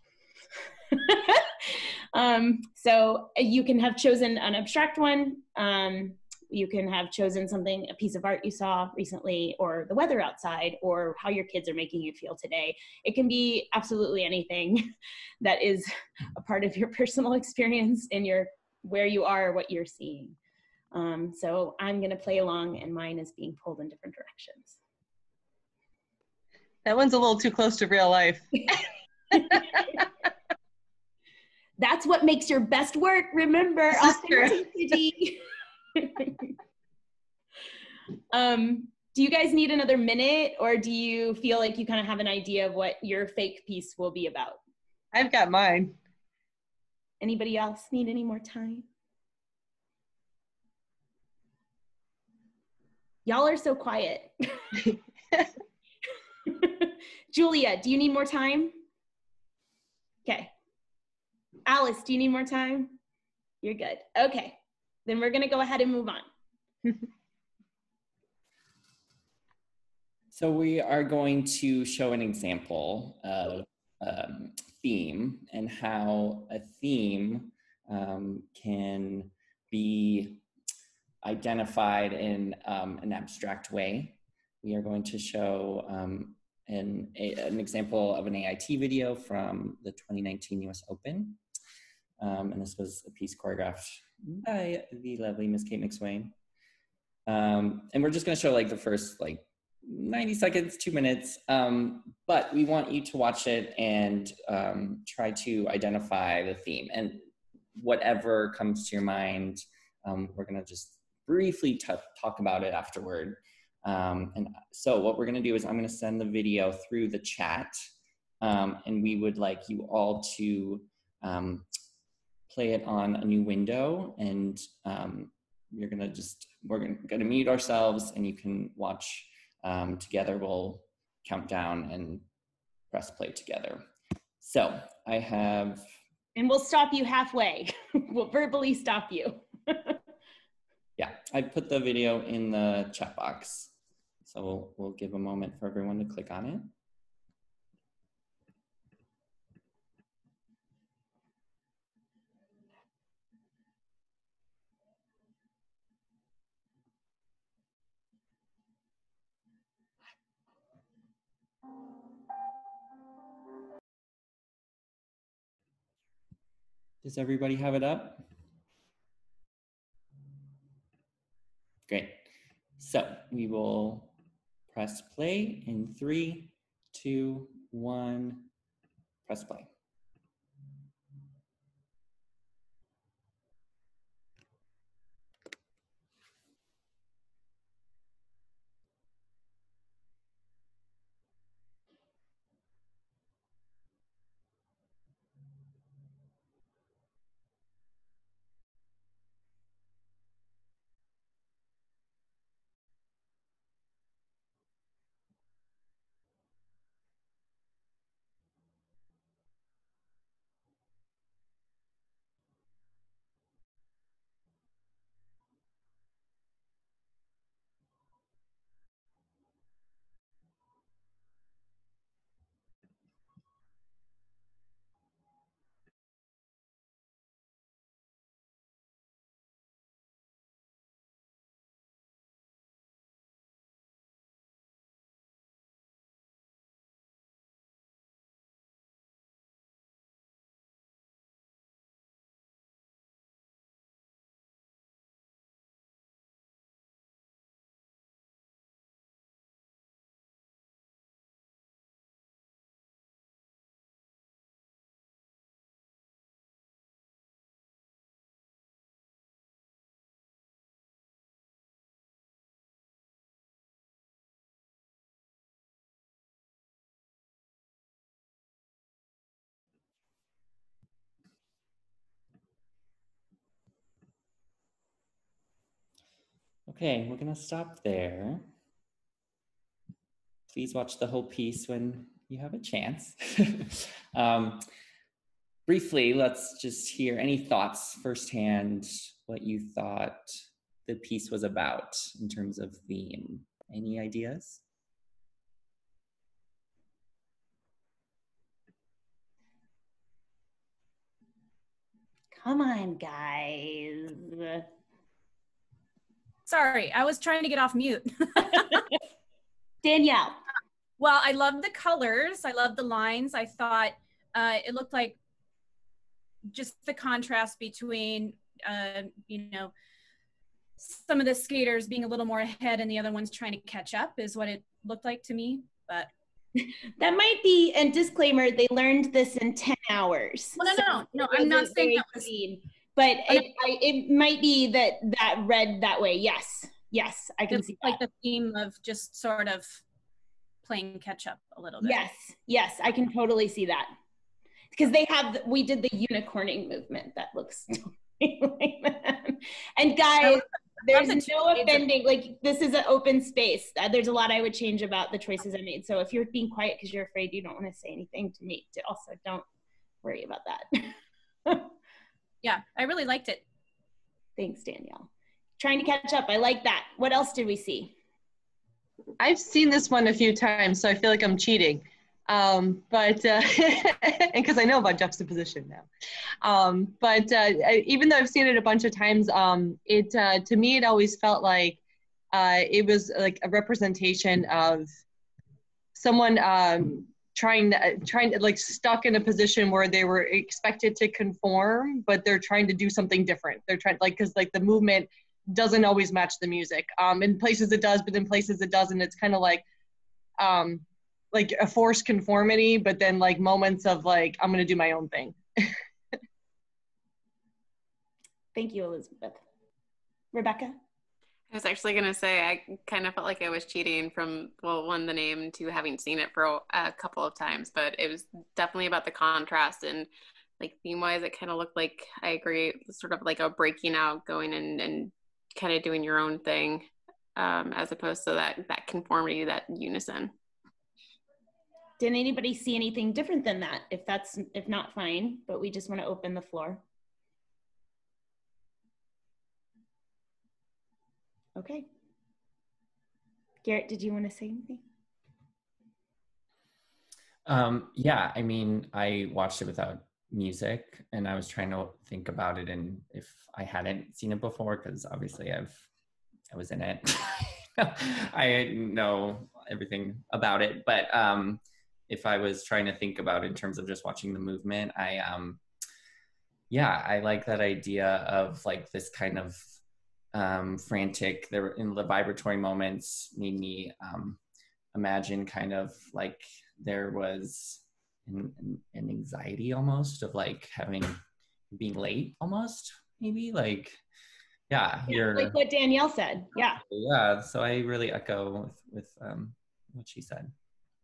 um, so you can have chosen an abstract one. Um, You can have chosen something, a piece of art you saw recently, or the weather outside, or how your kids are making you feel today. It can be absolutely anything that is a part of your personal experience and your where you are, what you're seeing. Um, so I'm going to play along, and mine is being pulled in different directions. That one's a little too close to real life. That's what makes your best work. Remember, authenticity. um, do you guys need another minute, or do you feel like you kind of have an idea of what your fake piece will be about? I've got mine. Anybody else need any more time? Y'all are so quiet. Julia, do you need more time? Okay. Alice, do you need more time? You're good. Okay. Then we're going to go ahead and move on. so we are going to show an example of um, theme and how a theme um, can be identified in um, an abstract way. We are going to show um, an, a, an example of an AIT video from the 2019 US Open. Um, and this was a piece choreographed by the lovely Miss Kate McSwain. Um, and we're just gonna show like the first like 90 seconds, two minutes, um, but we want you to watch it and um, try to identify the theme and whatever comes to your mind, um, we're gonna just briefly talk about it afterward. Um, and so what we're gonna do is I'm gonna send the video through the chat um, and we would like you all to um, play it on a new window and um, you're gonna just, we're gonna, gonna mute ourselves and you can watch um, together. We'll count down and press play together. So I have. And we'll stop you halfway. we'll verbally stop you. yeah, I put the video in the chat box. So we'll, we'll give a moment for everyone to click on it. Does everybody have it up? Great. So we will press play in three, two, one, press play. Okay, we're gonna stop there. Please watch the whole piece when you have a chance. um, briefly, let's just hear any thoughts firsthand, what you thought the piece was about in terms of theme. Any ideas? Come on, guys. Sorry, I was trying to get off mute. Danielle. Well, I love the colors. I love the lines. I thought uh, it looked like just the contrast between, uh, you know, some of the skaters being a little more ahead and the other ones trying to catch up is what it looked like to me. But that might be a disclaimer. They learned this in 10 hours. Well, no, no, no, no I'm not saying that was. But it, I, it might be that that read that way. Yes. Yes, I can see like the theme of just sort of playing catch up a little bit. Yes. Yes, I can totally see that. Because they have, we did the unicorning movement that looks like that. And guys, there's no offending like this is an open space uh, there's a lot i would change about the choices i made so if you're being quiet because you're afraid you don't want to say anything to me to also don't worry about that yeah i really liked it. Thanks danielle. Trying to catch up. I like that. What else did we see? I've seen this one a few times so i feel like i'm cheating. Um, but uh, and because I know about juxtaposition now, um, but uh, even though I've seen it a bunch of times, um, it uh, to me it always felt like uh, it was like a representation of someone um, trying to, trying to like stuck in a position where they were expected to conform, but they're trying to do something different. They're trying like because like the movement doesn't always match the music. Um, in places it does, but in places it doesn't. It's kind of like um, like a forced conformity, but then like moments of like, I'm to do my own thing. Thank you, Elizabeth. Rebecca? I was actually going to say, I kind of felt like I was cheating from, well, one, the name, to having seen it for a couple of times, but it was definitely about the contrast and like theme wise, it kind of looked like, I agree, sort of like a breaking out, going and, and kind of doing your own thing, um, as opposed to that, that conformity, that unison did anybody see anything different than that? If that's, if not, fine, but we just want to open the floor. Okay. Garrett, did you want to say anything? Um, yeah, I mean, I watched it without music and I was trying to think about it and if I hadn't seen it before, because obviously I've, I was in it. I know everything about it, but um, if I was trying to think about in terms of just watching the movement, I um yeah, I like that idea of like this kind of um frantic. There in the vibratory moments made me um imagine kind of like there was an, an anxiety almost of like having being late almost maybe? Like yeah, yeah you're like what Danielle said yeah. Yeah so I really echo with, with um what she said.